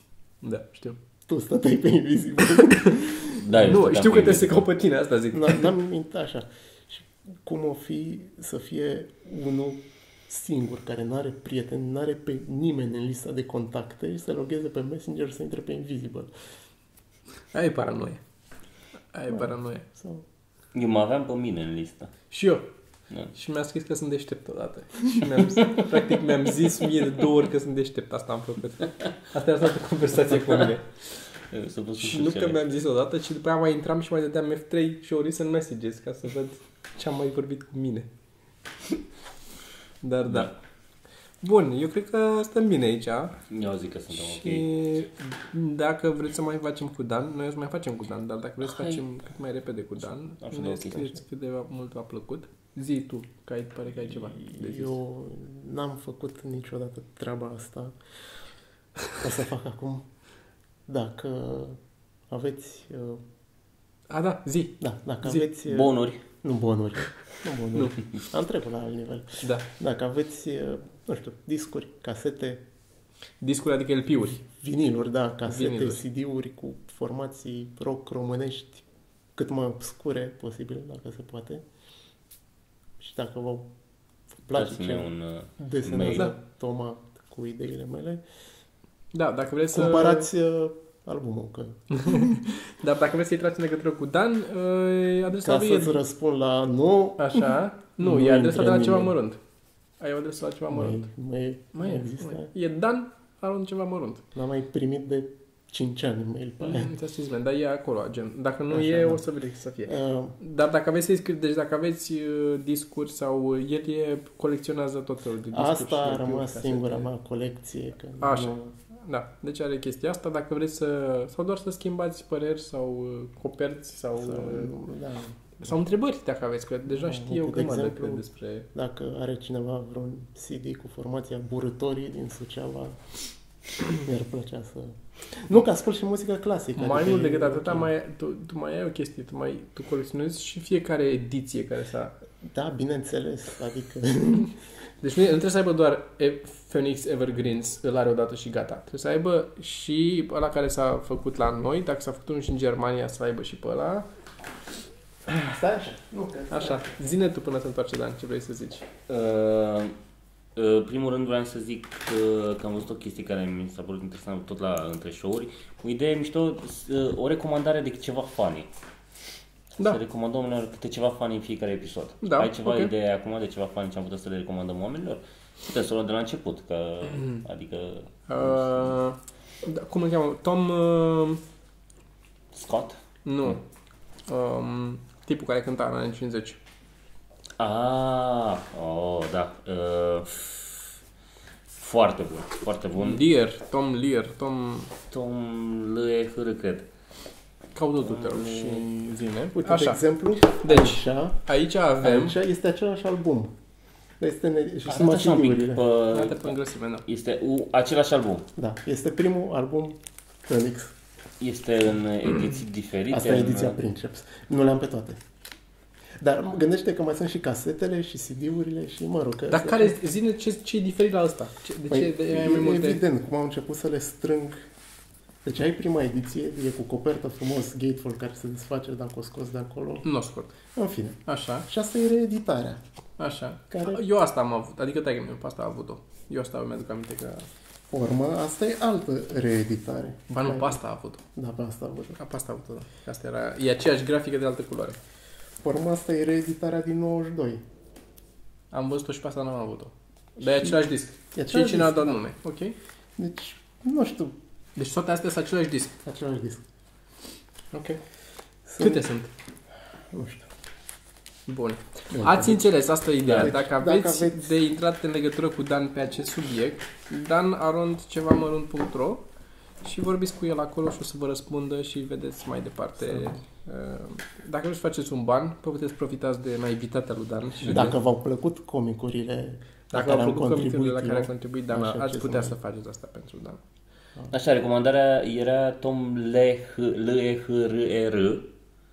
Da, știu. Tu stăteai pe Invisible. Da, eu nu, stăteam știu pe că te invers. secau pe tine, asta zic. N- N-am intrat așa. Și cum o fi să fie unul singur, care nu are prieteni, nu are pe nimeni în lista de contacte și să logheze pe Messenger să intre pe Invisible. Aia e paranoia. Aia e paranoia. Sau... Eu mă aveam pe mine în listă. Și eu. Da. Și mi-a scris că sunt deștept odată. Și mi-am, practic mi-am zis mie de două ori că sunt deștept. Asta am făcut. Asta era toată conversația cu mine. E, S-a pus Și nu că mi-am zis odată, ci după aia mai intram și mai dădeam F3 și o recent messages ca să văd ce am mai vorbit cu mine. Dar da. Bun, eu cred că stăm bine aici. Eu zic că suntem ok. Și dacă vreți să mai facem cu Dan, noi o să mai facem cu Dan, dar dacă vreți să Hai. facem cât mai repede cu Dan, Am și ne două chestii. scrieți câteva mult v-a plăcut. Zi tu, că ai, pare că ai ceva de zis. Eu n-am făcut niciodată treaba asta. O să fac acum. Dacă aveți... uh, A, da, zi. Da, dacă Zi. aveți... uh, Bonuri. Nu bonuri. Nu bonuri. Am trecut la alt nivel. Da. Dacă aveți, uh, nu știu, discuri, casete, Discuri, adică LP-uri. viniluri, da, casete, Viniluri. CD-uri cu formații rock românești cât mai obscure posibil, dacă se poate. Și dacă vă place Dați-ne ce un... uh, desenează mail. Toma cu ideile mele, Da, dacă vreți să... cumpărați uh, albumul, că Dar Da, dacă vreți să intrați în legătură cu Dan, eh, adresa ca lui să-ți e... răspund la nu, Așa. Nu, Nu e adresa de intră la ceva nimeni. mărunt. Ai o adresă la ceva mărunt. mai, mai, Mai e, există. mai e. E Dan arun ceva mărunt. L-am mai primit de 5 ani mail pe aia. Nu ți dar e acolo, gen. Dacă nu Păi. Așa, e, da. o să vrei să fie. Uh, Dar dacă aveți să-i scrie, deci dacă aveți uh, discuri sau uh, el e, colecționează tot felul de discuri. Asta și a LP-uri, rămas casete. singura mea colecție. Că Așa. Nu... Da, deci are chestia asta. Dacă vreți să, sau doar să schimbați păreri sau uh, coperți sau, Sau, sau, da, sau întrebări dacă aveți, că deja Da, știu eu uite, că de mă exemplu, cred despre... dacă are cineva vreun CD cu formația Burătorii din Suceava, mi-ar plăcea să... Nu, că ascult și muzică clasică. Mai adică mult e decât ok. atâta, mai, tu, tu mai ai o chestie, tu, mai, tu colecționezi și fiecare ediție care s-a... Da, bineînțeles, adică... Deci nu, e- nu trebuie să aibă doar e- Phoenix Evergreens, îl are odată și gata. Trebuie să aibă și ăla care s-a făcut la noi, dacă s-a făcut unul și în Germania, să aibă și pe ăla. Stai așa, nu că... Așa, zine tu până se întoarce Dan, ce vrei să zici. Uh, uh, primul rând vreau să zic uh, că am văzut o chestie care mi s-a părut interesantă tot la între show-uri. O idee mișto, s- uh, o recomandare de ceva funny. Da. Să recomandăm oamenilor câte ceva funny în fiecare episod. Da, Ai ceva ok. idee acum de ceva funny ce am putea să le recomandăm oamenilor? Putem să o luăm de la început, că, adică Mm. Uh, da, cum îl cheamă? Tom... Uh, Scott. nu. Um, tipul care cânta în anii 50. Ah, oh, da. Uh, foarte bun, foarte bun. Lear, Tom Lear, Tom... Tom L. cred. Caută tu, te rog, și zine. Uite, de Așa, exemplu, Deci, aici, aici avem... aici este același album. Dar Este ne... și sunt Arată așa un pic CD-urile. Arată pe, pe îngrăsime, da. Este u, același album. Da, este primul album Phoenix. Este în ediții diferite. Asta e în- uh, ediția Princeps. Nu le-am pe toate. Dar gândește că mai sunt și casetele și CD-urile și mă rog. că- Dar care, zine ce, ce e diferit la asta? Ce, de Păi, ce de, ai mai multe? Evident, cum am început să le strâng. Deci ai prima ediție, e cu copertă frumos, gatefold care se desface dacă o scoți de acolo. Nu o scot. În fine. Așa, Și asta e reeditarea. așa. Care- Eu asta am avut, adică tagă meu, pe asta a avut-o. Eu asta mi-aduc aminte că... Urmă, asta e altă reeditare. Ba nu, Care- pe asta a avut-o. Da, pe asta văd. A, Pe asta a avut-o, da. Că Asta era, e aceeași grafică de altă culoare. Urmă, asta e reeditarea din 92. Am văzut-o și pe asta n-am avut-o. Dar e același disc. E Și același cine a disc. dat nume. Ok. Deci, nu știu, Deci toate astea sunt același disc. același disc. Ok. Sunt- Câte sunt? Nu știu. Bun. Ați înțeles, asta e ideea. Deci, Dacă dacă aveți, aveți- de intrat în legătură cu Dan pe acest subiect, danarondcevamărunt.ro și vorbiți cu el acolo și o să vă răspundă și vedeți mai departe. uh, Dacă vreți să faceți un ban, vă puteți profitați de naivitatea lui Dan. Și Dacă v-au plăcut comicurile la dacă care au am plăcut comentariile contribuit la care a eu, contribuit Dan, așa, ați ce putea să să faceți asta pentru Dan. Așa, recomandarea era Tom L. H. L. E. H. R. E. R.